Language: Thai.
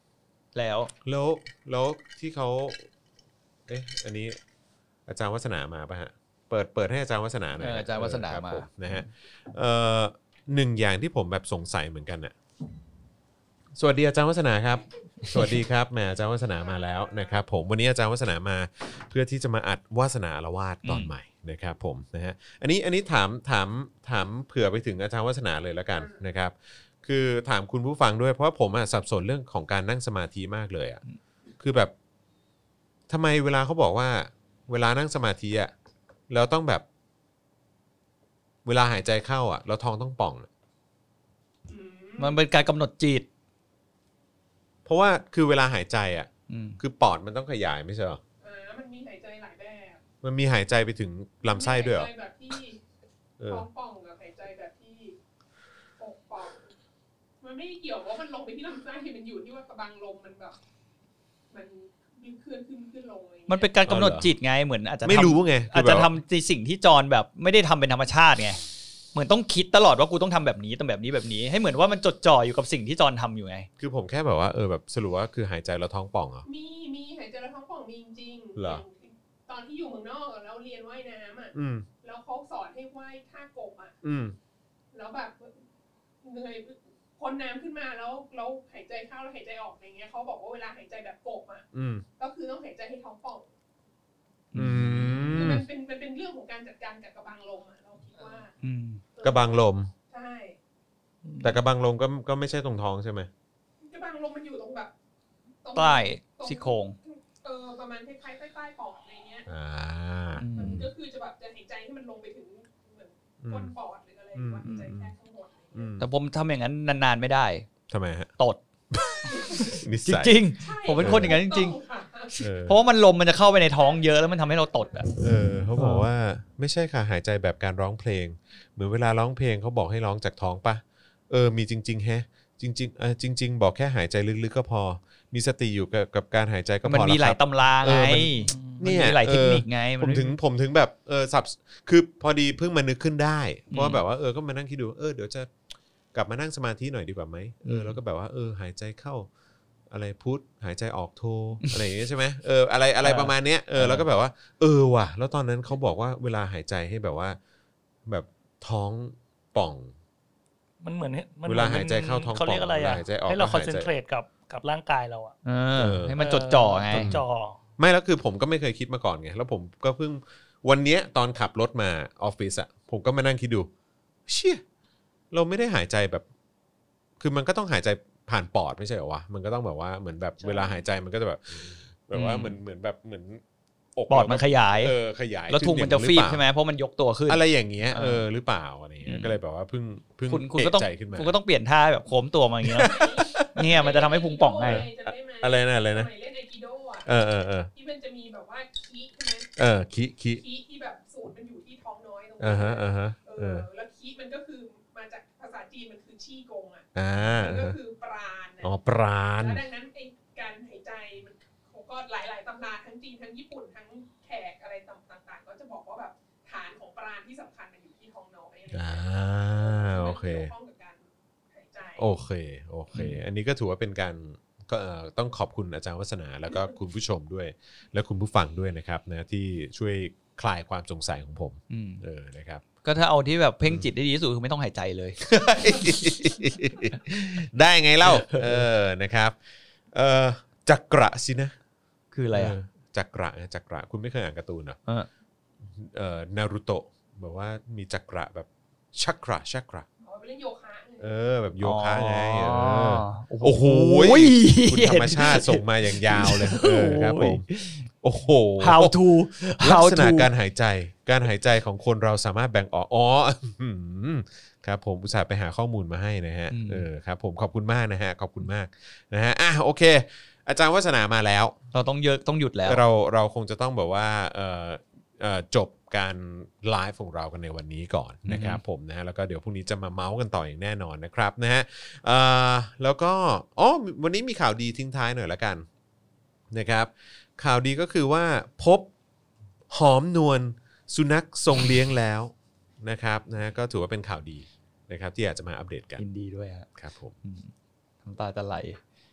แล้ว แล้วแล้วที่เขาเอ๊ะอันนี้อาจารย์วัฒนามาปะฮะเปิดเปิดให้อาจารย์วัฒนาหน่อย เออ ฮะ อาจารย์วัฒนา เออคบ มา ผนะฮะเอ่อหนึ่งอย่างที่ผมแบบสงสัยเหมือนกันน่ะสวัสดีอาจารย์วัฒนาครับ สวัสดีครับแหมอาจารย์วัฒนามาแล้วนะครับผมวันนี้อาจารย์วัฒนามาเพื่อที่จะมาอัดวาสนาละวาดตอนใหม่นะครับผมนะฮะอันนี้อันนี้ถามถามถามเผื่อไปถึงอาจารย์วัฒนาเลยแล้วกันนะครับ คือถามคุณผู้ฟังด้วยเพราะว่าผมอะสับสนเรื่องของการนั่งสมาธิมากเลยอะคือแบบทำไมเวลาเขาบอกว่า เวลานั่งสมาธิอะเราต้องแบบ เวลาหายใจเข้าอะเราท้องต้องป่องอะ มันเป็นการกำหนดจิต เพราะว่าคือเวลาหายใจอะ อืม คือปอดมันต้องขยายไม่ใช่เหรอ เออแล้วมันมีหายใจหลายแบบ มันมีหายใจไปถึงลำไส้ด้วยเหรอ มีาใจแบบที่ เออ ท้องป่องกับหายใจแบบที่ปกป่อง มันไม่ได้เกี่ยวว่ามันลงไปที่ลำไส้มันอยู่ที่ว่ากระบังลมมันแบบ มันมีเคลื่อนขึ้นขึ้นลงอะไรอย่างงี้ย มันเป็นการกำหนดจิตไงเหมือนอาจจะ ไม่ ทำ รู้ไงคื อาจ แบบ จะทำในสิ่งที่จอนแบบไม่ได้ทำเป็นธรรมชาติไง เหมือนต้องคิดตลอดว่ากูต้องทำแบบนี้ต้องแบบนี้แบบนี้ ให้เหมือนว่ามันจดจ่ออยู่กับสิ่งที่จอนทำอยู่ไง คือผมแค่แบบว่าเออแบบสรุปว่าคือหายใจแล้วท้องป่องเหรอ มีมีหายใจแล้วท้องป่องมีจริงๆ เหรอ ตอนที่อยู่เมืองนอกอะเราเรียนว่ายน้ำอ่ะ อืม แล้วเขาสอนให้ว่ายท่ากบอ่ะ อืม แล้วแบบเหนื่อยพ้นน้ำขึ้นมาแล้วแล้วหายใจเข้าแล้วหายใจออกอะไรเงี้ยเขาบอกว่าเวลาหายใจแบบกบอ่ะ อืม ก็คือต้องหายใจให้ท้องป่อง อืม มันเป็นมันเป็นเรื่องของการจัดการกับกระบังลมอะเราคิดว่า อืม เออก ระบังลม แต่กระบังลงก็ก็ไม่ใช่ตรงท้องใช่ไหม กระบังลมมันอยู่ตรงแบบตรง ใต้ซี่โครง เออประมาณคล้ายๆใต้ใต้ปอดอะไรเงี้ย อ่า อื มัน ม ก็คือจะแบบจะหายใจให้มันลงไปถึงเหมือน อื ก้ ม นปอดหรืออะไรหรือว่าหายใจแค่ข้างบนอะไร อื เงี้ย ม แต่ผมทำอย่างนั้นนานๆไม่ได้ ทำไมฮะ ตด นิ จ สัย ริง ใช่ ผมเป็นคนอย่างนั้นจริง ถูกต้องค่ะ เออ ๆ เพราะว่ามันลมมันจะเข้าไปในท้องเยอะแล้วมันทำให้เราตดอ่ะ เออเขาบอกว่าไม่ใช่ค่ะหายใจแบบการร้องเพลง เหมือนเวลาร้องเพลงเขาบอกให้ร้องจากท้องปะเออ มีจริง ๆ แฮะ จริงๆเออจริง ๆ บอกแค่หายใจลึกๆก็พอ มีสติอยู่กับกับการหายใจก็พอ มันมีหลาแวคยรับ ตำราไง เออ มัน เนี่ย มีหลายเทคนิค ออ ไง ผม น ถึงผมถึงแบบเออสับคือพอดีเพิ่งมานึกขึ้นได้ เพราะว่า อืม แบบว่าเออก็มานั่งคิดดูเออเดี๋ยวจะกลับมานั่งสมาธิหน่อยดีกว่าไหมเออ ม แล้วก็แบบว่าเออหายใจเข้า อะไรพุทธหายใจออกโท อะไรอย่างเงี้ยใช่ไหมเอออะไรอะไรประมาณเนี้ยเออแล้วก็แบบว่า เออว่ะ แล้วตอนนั้นเขาบอกว่าเวลาหายใจให้แบบว่า แบบท้องป่อง มันเหมือนมัน เวลาหายใจเข้าท้อง เขาเรียกอะไร ป่อง อ่ะ หายใจออก ให้เรา ก็ คอ หาน ยใจ เซนเทรตกับกับร่างกายเราอ่ะ เออ เออ ให้มันจดจ่อไง จดจ่อ ไม่แล้วคือผมก็ไม่เคยคิดมาก่อนไงแล้วผมก็เพิ่งวันเนี้ยตอนขับรถมาออฟฟิศอะผมก็มานั่งคิดดู เชี่ยเราไม่ได้หายใจแบบ คือมันก็ต้องหายใจผ่านปอดไม่ใช่เหรอวะมันก็ต้องแบบว่าเหมือนแบบ ใช่ เวลาหายใจมันก็จะแบบ แบบว่า อืม เหมือนเหมือนแบบเหมือนอก ปอดมันขยาย เออขยาย แล้วทุงมันจะฟีบใช่ไหม ขึ้น เพราะมันยกตัวขึ้น อย่างนี้หรือเปล่าอะไรอย่างเงี้ยเออหรือเปล่าอะไรเงี้เออย อืม ก็เลยแบบว่าเพิ่งเพิ่ง คุณคุณก็ต้อง เะใจขึ้นมา คุณก็ต้องเปลี่ยนท่าแบบโค้มตัวมาอย่างเงี้ย เนี่ยมันจะทำให้พุงป่องไง จะด้หม อะไรนะอะไรนะ สมัยเล่นไอกิโดอ่ะ เออเออเออ ที่มันจะมีแบบว่าคีใช่ไหม เออคิคิ คีที่แบบสูตรมันอยู่ที่ท้องน้อยตรง อ่า นั้ ฮะ น อ่าฮะ เอ เอออแล้วคีมันก็คือมาจากภาษาจีนมันคือชี่กงอ่ะ อ่า มัน อ่า ก็ ฮะ คือปราณนะ อ๋อปราณ แล้วดังนั้นไอการหายใจมันเขาก็หลาย ๆตำราทั้งจีนทั้งญี่ปุ่นทั้งแขกอะไรต่างๆ ก็จะบอกว่าแบบฐานของปราณที่สำคัญมันอยู่ที่ท้องน้อยอะไรอย่าง อ่า เงี้ย โอเค มันกี่ยวข้องกับการหายใจ โอเค โอเค อันนี้ก็ถือว่าเป็นการก็เอ่อต้องขอบคุณอาจารย์วัฒนา แล้วก็คุณผู้ชมด้วย และคุณผู้ฟังด้วยนะครับนะที่ช่วยคลายความสงสัยของผม อืม เออนะครับ ก็ถ้าเอาที่แบบเพ่งจิตได้ดีที่สุดคือไม่ต้องหายใจเลย ได้ไงเล่าเออนะครับเออจักระสินะ คืออะไรอ่ะ เจักระนะจักระคุณไม่เคยอ่านการ์ตูนเหรอ เออ เอ่อนารุโตะแบบว่ามีจักระแบบชักระชักระ อ๋อไปเล่นโยคะเนี่ย เออ แบบโยคะไงเอ อ๋ อ อ โอ้โห คุณธรรม เห็น ชาติส่งมาอย่างยาว เลยเออครับผม โอ้โห How to ลั How กษ to ณะการหายใจ การหายใจของคนเราสามารถแบ่งออก อ๋ออื้อหือครับผมอุตส่าห์ไปหาข้อมูลมาให้นะฮะ อืม เออครับผมขอบคุณมากนะฮะ ขอบคุณมากนะฮะ อ่ะโอเค อาจารย์วัฒนามาแล้ว เราต้องเยอะต้องหยุดแล้ว เราเราคงจะต้องแบบว่าเอ่อเอ่อจบการไลฟ์ของเรากันในวันนี้ก่อนนะครับผมนะฮะแล้วก็เดี๋ยวพรุ่งนี้จะมาเมาส์กันต่ออย่างแน่นอนนะครับนะฮะเอ่อแล้วก็อ๋อวันนี้มีข่าวดีทิ้งท้ายหน่อยละกันนะครับ ข่าวดีก็คือว่าพบหอมนวลสุนัขทรงเลี้ยงแล้วนะครับนะฮะก็ถือว่าเป็นข่าวดีนะครับ ที่อยากจะมาอัปเดตกัน ยินดีด้วยฮะ ครับผม อืมน้ำตาจะไหล